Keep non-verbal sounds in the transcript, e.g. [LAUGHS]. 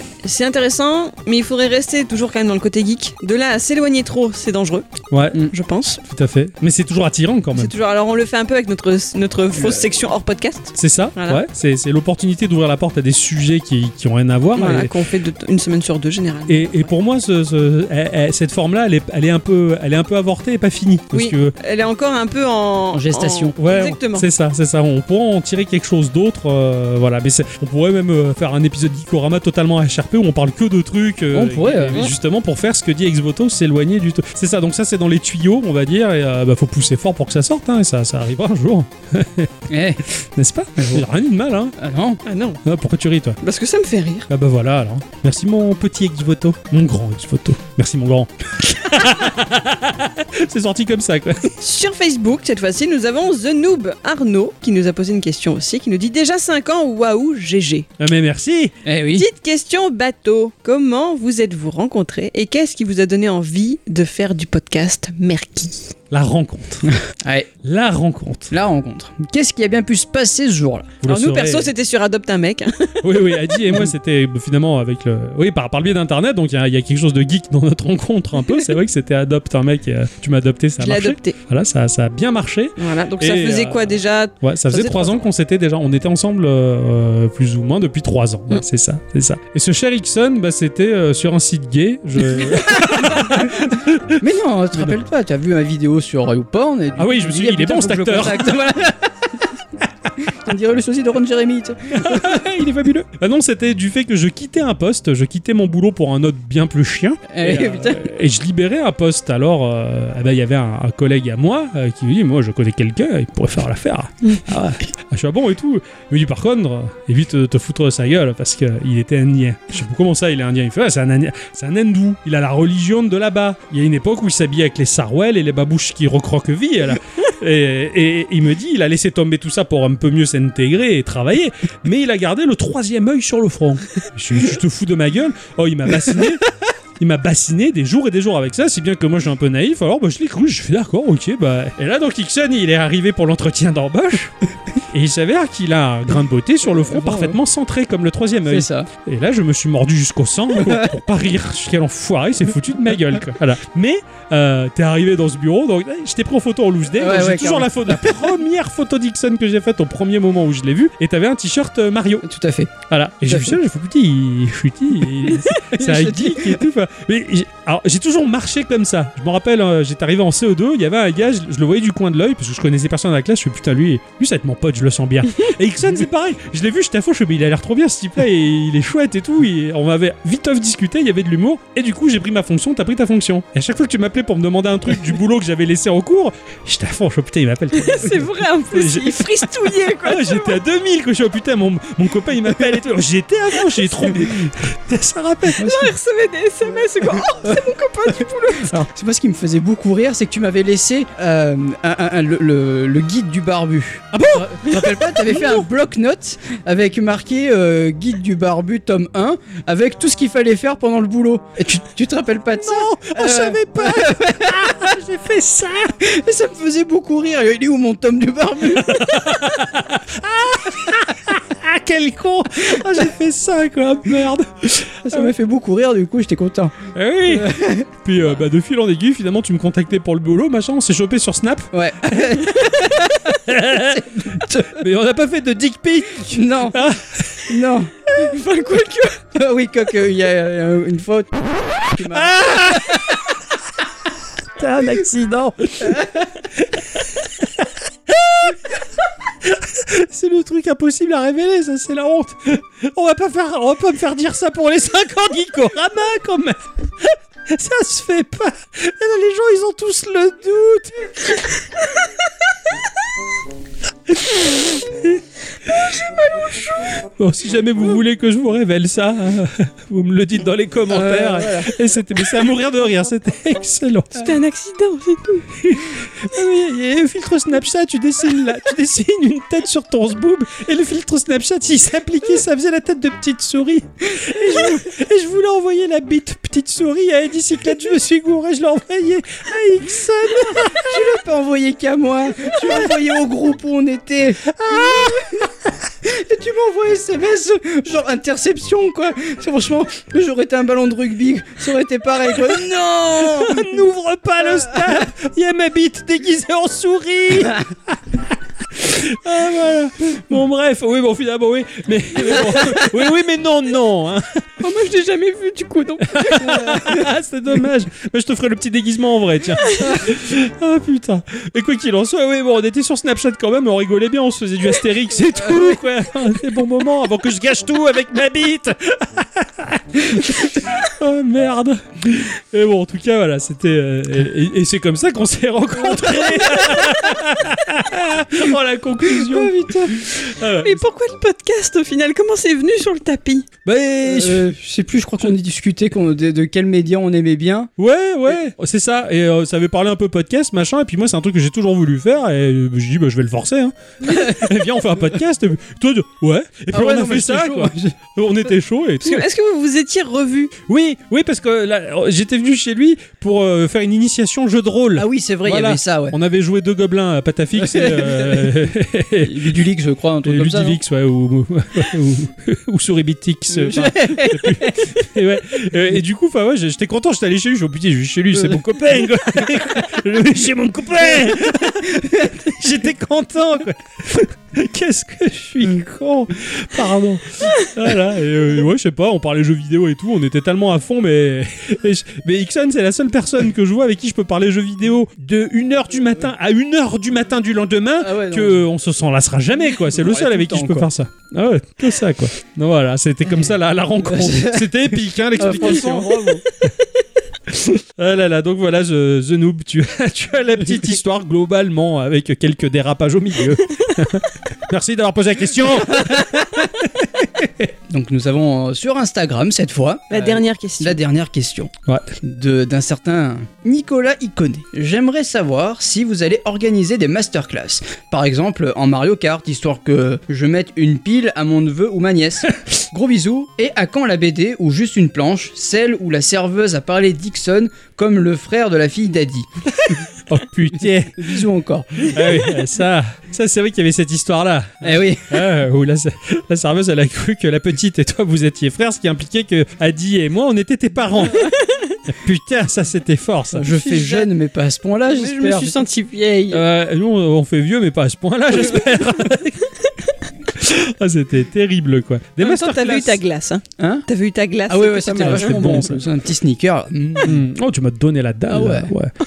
C'est intéressant, mais il faudrait rester toujours quand même dans le côté geek. De là à s'éloigner trop, c'est dangereux, Ouais, je pense. tout à fait. Mais c'est toujours attirant quand même. Mm. C'est toujours. Alors on le fait un peu avec notre notre fausse section hors podcast. C'est ça, Voilà. ouais. C'est, c'est l'opportunité d'ouvrir la porte à des sujets qui, qui ont rien à voir. Voilà, Et- qu'on fait de- une semaine sur deux généralement. Et, et pour moi, ce- ce- eh, eh, cette forme-là, elle est, elle est un peu, elle est un peu avortée et pas finie. Parce Oui. que, Elle est encore un peu en, En gestation. en- ouais, Exactement. c'est ça, c'est ça. On pourra en tirer quelque chose d'autre, euh, voilà. Mais c'est- on pourrait même euh, faire un épisode Geekorama totalement HRP RP où on parle que de trucs. euh, On pourrait, et- ouais. et justement pour faire ce que dit Exvoto, s'éloigner du. t- C'est ça. Donc ça, c'est dans les tuyaux, on va dire. Et euh, bah, faut pousser fort pour que ça sorte. hein, et ça, ça arrivera un jour, [LAUGHS] Eh, n'est-ce pas Il a rien dit de mal. Hein. ah non. Ah non, Ah, pourquoi tu ris, toi parce que ça me fait rire. Ah bah voilà. Alors, merci mon petit Exvoto, mon grand Exvoto. Merci mon grand. [LAUGHS] c'est sorti comme ça, quoi. Sur Facebook, cette fois-ci, nous avons The Noob Arnaud qui nous a posé une question aussi, qui nous dit déjà 5 ans, waouh, GG. Ah, mais merci. Eh oui. Petite question bateau, comment vous êtes-vous rencontrés et qu'est-ce qui vous a donné envie de faire du podcast Merki La rencontre. Allez, La rencontre. la rencontre. Qu'est-ce qui a bien pu se passer ce jour-là Vous le Alors nous, saurez- perso, c'était sur Adopte un mec. hein. Oui, oui, Adi et moi, c'était bah, finalement avec le. Oui, par, par le biais d'internet, donc il y, a- il y a quelque chose de geek dans notre rencontre un peu. C'est vrai que c'était adopte un mec, euh, tu m'as adopté, ça a Je l'ai marché. adopté. Voilà, ça, ça a bien marché. Voilà, donc ça Et, faisait euh, quoi [LAUGHS] déjà Ouais, ça, faisait trois ans qu'on s'était déjà. On était ensemble euh, euh, plus ou moins depuis trois ans. Ouais, Mm. C'est ça, c'est ça. Et ce cher Ixon, bah, c'était euh, sur un site gay. Je... Mais non, tu te rappelles pas, tu as vu ma vidéo sur YouPorn et du Ah oui, coup, je me tu suis dis, dit, il est putain, bon, faut cet que je le acteur. contacte. [LAUGHS] Voilà. [LAUGHS] On dirait le sosie de Ron Jeremy. tu sais. [LAUGHS] Il est fabuleux. Ah non, c'était du fait que je quittais un poste, je quittais mon boulot pour un autre bien plus chien. Eh, et, euh, putain. et je libérais un poste. Alors, euh, eh ben, il y avait un, un collègue à moi euh, qui me dit Moi, je connais quelqu'un, il pourrait [LAUGHS] faire l'affaire. ah ouais. Ah, Je suis ah bon et tout. Il me dit Par contre, euh, évite de te foutre de sa gueule parce qu'il était indien. Je sais pas comment ça, il est indien. Il fait Ah, c'est un, Indien- c'est un hindou. Il a la religion de là-bas. Il y a une époque où il s'habillait avec les sarouels et les babouches qui recroquevillent. là. Et, et il me dit, il a laissé tomber tout ça pour un peu mieux s'intégrer et travailler, mais il a gardé le troisième œil sur le front. Je, je te fous de ma gueule. Oh, il m'a bassiné. Il m'a bassiné des jours et des jours avec ça, si bien que moi je suis un peu naïf, alors bah, je l'ai cru, je suis d'accord, ok, bah. Et là donc Ixon, il est arrivé pour l'entretien d'embauche, et il s'avère qu'il a un grain de beauté sur le front Bon, parfaitement centré comme le troisième œil. C'est ça. Et là, je me suis mordu jusqu'au sang pour, pour pas rire. Je suis Quel enfoiré, c'est foutu de ma gueule. Quoi. Voilà. Mais euh, t'es arrivé dans ce bureau, donc eh, je t'ai pris en photo en loose day. Ouais, donc j'ai ouais, toujours la, photo, la première photo d'Ixon que j'ai faite au premier moment où je l'ai vu. Et t'avais un t-shirt euh, Mario. Tout à fait. Voilà. Et j'ai vu ça, j'ai fait petit, oh, il je suis petit, il- c'est- c'est un Je dis- geek et tout. enfin. Mais j'ai- alors, j'ai toujours marché comme ça. Je me rappelle, euh, j'étais arrivé en CO2, il y avait un gars, je, je le voyais du coin de l'œil parce que je connaissais personne dans la classe. Je fais putain, lui, lui, ça va être mon pote, je le sens bien. et Ixon, c'est pareil. Je l'ai vu, j'étais à fond, je fais, mais il a l'air trop bien ce type-là, et il est chouette et tout. Et on m'avait vite off discuté, il y avait de l'humour. Et du coup, j'ai pris ma fonction, t'as pris ta fonction. Et à chaque fois que tu m'appelais pour me demander un truc du boulot que j'avais laissé en cours, j'étais à fond, je fais, putain, il m'appelle trop bien. [LAUGHS] C'est vrai en plus, J'ai- il fristouillait quoi. Ah, j'étais à 2000 que je suis oh, putain mon, mon copain il m'appelle et tout. J'étais avant, j'ai trop ça rappelle. Il recevait des SMS quoi. Oh, c'est mon copain du boulot. Alors, c'est pas ce qui me faisait beaucoup rire, c'est que tu m'avais laissé euh, un- un- un- le, le- le guide du barbu. Ah bon Tu te rappelles pas T'avais fait [LAUGHS] un bloc-notes avec marqué euh, guide du barbu tome 1 avec tout ce qu'il fallait faire pendant le boulot. Et tu, tu te rappelles pas de ça on Euh, savait pas. j'ai fait ça. Mais ça me faisait beaucoup rire. Il est où mon tome du [LAUGHS] barbu Ah quel con. Ah, j'ai fait ça quoi, Ah, merde. Ça m'a fait beaucoup rire, du coup j'étais content. Eh oui. [LAUGHS] Puis euh, bah, de fil en aiguille, finalement tu me contactais pour le boulot, machin, on s'est chopé sur Snap. Ouais. Mais on n'a pas fait de dick pic. Non. Ah. non. Enfin, quoi que. Ah oui, [LAUGHS] quoi que, il y a euh, une faute. Tu m'as- T'as un accident. [LAUGHS] C'est le truc impossible à révéler, ça c'est la honte. On va pas faire, on va pas me faire dire ça pour les 50 ans d'Ikorama quand même. Ça se fait pas. Et là, les gens ils ont tous le doute. Bon, si jamais vous voulez que je vous révèle ça, euh, vous me le dites dans les commentaires. Euh, voilà. Et c'était, mais c'est à mourir de rire, c'était excellent. C'était un accident, c'est tout. Ah oui, et le filtre Snapchat, tu dessines, là, tu dessines une tête sur ton zboob, et le filtre Snapchat, il s'appliquait, ça faisait la tête de petite souris. Et je, vou- et je voulais envoyer la bite petite souris à Eddie Cyclette, je me suis gouré, je l'ai envoyé à Ixon. l'as pas envoyé qu'à moi. Tu l'as envoyé au groupe où on était. Ah Et tu m'as envoyé SMS, genre interception, quoi. C'est franchement, j'aurais été un ballon de rugby, ça aurait été pareil, quoi. [LAUGHS] Non Ah, N'ouvre pas le snap, il y a ma bite déguisée [LAUGHS] en souris. Ah voilà. Bon bref, oui bon finalement oui, mais, mais bon. oui oui mais non non. hein. Oh, moi, je l'ai jamais vu du coup, donc. [LAUGHS] Ah, c'est dommage. Mais je te ferai le petit déguisement en [LAUGHS] vrai, tiens. ah putain. Mais quoi qu'il en soit, oui, bon, on était sur Snapchat quand même, on rigolait bien, on se faisait du Astérix et Ah, tout, quoi. Des bons moments avant que je gâche tout avec [LAUGHS] ma bite. oh merde. Et bon, en tout cas, voilà, c'était. euh, et et- et c'est comme ça qu'on [LAUGHS] s'est rencontrés. oh la conclusion. Ah ouais. Mais pourquoi le podcast au final Comment c'est venu sur le tapis Bah, Euh, je sais plus, je crois qu'on a discuté qu'on- de, de quel média on aimait bien. Ouais, ouais, c'est ça. Et euh, ça avait parlé un peu podcast, machin. Et puis moi, c'est un truc que j'ai toujours voulu faire. Et euh, j'ai dit, bah, je vais le forcer. [LAUGHS] Hein. [LAUGHS] et viens, on fait un podcast. Et puis, toi, tu- ouais. Et puis Ah ouais, on a non, mais fait c'était ça, chaud. quoi. On était chaud [LAUGHS] et tout. Parce que- Est-ce que vous vous étiez revus Oui, oui, parce que là, oh, j'étais venu chez lui pour euh, faire une initiation jeu de rôle. Ah oui, c'est vrai, il Voilà. y avait ça, ouais. On avait joué deux gobelins à Patafix et, [LAUGHS] euh, et Ludulic, je crois, un truc comme ça. non Ludivix, ouais, ou, [LAUGHS] ou, ou [LAUGHS] Suribitix. euh, enfin, [LAUGHS] et, ouais. euh, et, et du coup, enfin, ouais, j'étais content, j'étais allé chez lui, je me suis dit, putain, je vais chez lui, c'est mon copain, quoi. [LAUGHS] Je vais chez mon copain. [LAUGHS] j'étais content, quoi. [LAUGHS] Qu'est-ce que je Mm. suis con Pardon. Voilà, et euh, ouais, je sais pas, on parlait jeux vidéo et tout, on était tellement à fond, mais... [LAUGHS] et je- Mais Ixon, c'est la seule personne que je vois avec qui je peux parler jeux vidéo de 1h du matin à 1h du matin du lendemain, Ah ouais, non, que on se s'en lassera jamais, quoi. C'est le Ouais, tout seul le avec qui temps, je peux quoi. faire ça. Ah ouais, que ça, quoi. Donc voilà, c'était comme ça la, [LAUGHS] la rencontre. C'était épique, hein, Ah, franchement, l'explication. [LAUGHS] bravo. Ah là là, donc voilà, The, The Noob, tu as, [LAUGHS] tu as la petite histoire globalement avec quelques dérapages au milieu. [LAUGHS] Merci d'avoir posé la question. Donc nous avons euh, sur Instagram cette fois La euh, dernière question. la dernière question Ouais. de d'un certain Nicolas Iconé. J'aimerais savoir si vous allez organiser des masterclass, par exemple en Mario Kart, histoire que je mette une pile à mon neveu ou ma [LAUGHS] nièce. Gros bisous et à quand la BD ou juste une planche, celle où la serveuse a parlé Dixon comme le frère de la fille d'Addy. Oh putain. Bisous encore. Ah oui, ça, ça c'est vrai qu'il y avait cette histoire-là. Eh oui. Ah, où la, la serveuse, elle a cru que la petite et toi, vous étiez frères, ce qui impliquait que Adi et moi, on était tes parents. [LAUGHS] Putain, ça c'était fort, ça. Je fais suis jeune, mais pas à ce point-là, Mais je me j'espère. suis sentie vieille. Euh, nous, on on fait vieux, mais pas à [LAUGHS] ce point-là, j'espère. Ah, c'était terrible, quoi. Des en même temps, t'as vu ta masterclass. glace. Hein Hein t'as vu ta glace. Ah ouais, ouais, c'était mal, vachement c'était bon. bon, C'est un petit sneaker. Mm. Hmm. Oh, tu m'as donné la dalle. Ah ouais. là.